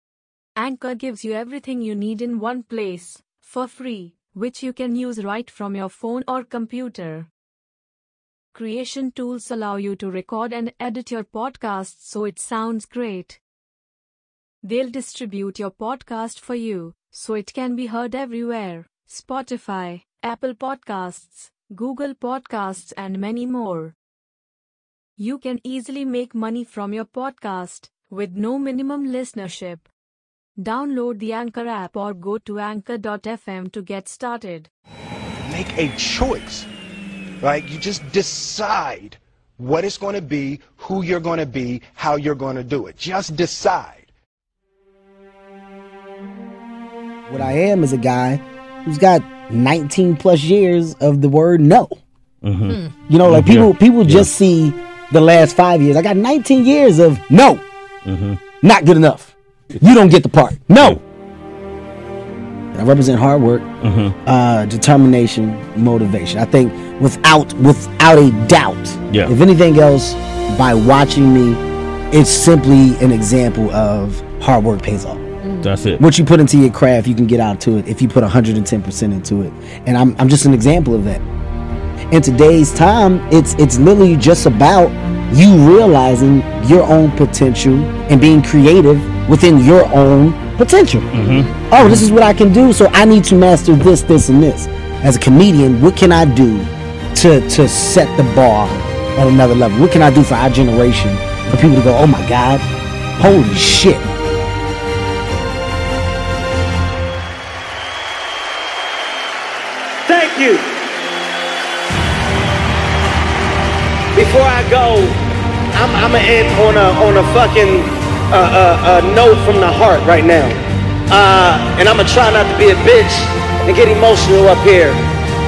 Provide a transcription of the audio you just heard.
Anchor gives you everything you need in one place, for free, which you can use right from your phone or computer. Creation tools allow you to record and edit your podcast so it sounds great. They'll distribute your podcast for you, so it can be heard everywhere Spotify, Apple Podcasts, Google Podcasts, and many more. You can easily make money from your podcast with no minimum listenership. Download the Anchor app or go to anchor.fm to get started. Make a choice. Right? You just decide what it's going to be, who you're going to be, how you're going to do it. Just decide. What I am is a guy who's got 19 plus years of the word no. Mm-hmm. You know, like people people Yeah. just see the last five years. I got 19 years of no, Mm-hmm. not good enough. You don't get the part. No. I represent hard work, Mm-hmm. uh, determination, motivation. I think without without a doubt, Yeah. if anything else, by watching me, it's simply an example of hard work pays off That's it. what you put into your craft, you can get out to it if you put 110% into it. And I'm, I'm just an example of that. In today's time, it's it's literally just about you realizing your own potential and being creative within your own potential. Mm-hmm. Oh, this is what I can do, so I need to master this, this, and this. As a comedian, what can I do to to set the bar on another level? What can I do for our generation for people to go, oh my God, holy shit. Thank you. Before I go, I'm, I'm gonna end on a on a fucking uh, uh, uh, note from the heart right now, uh, and I'm gonna try not to be a bitch and get emotional up here,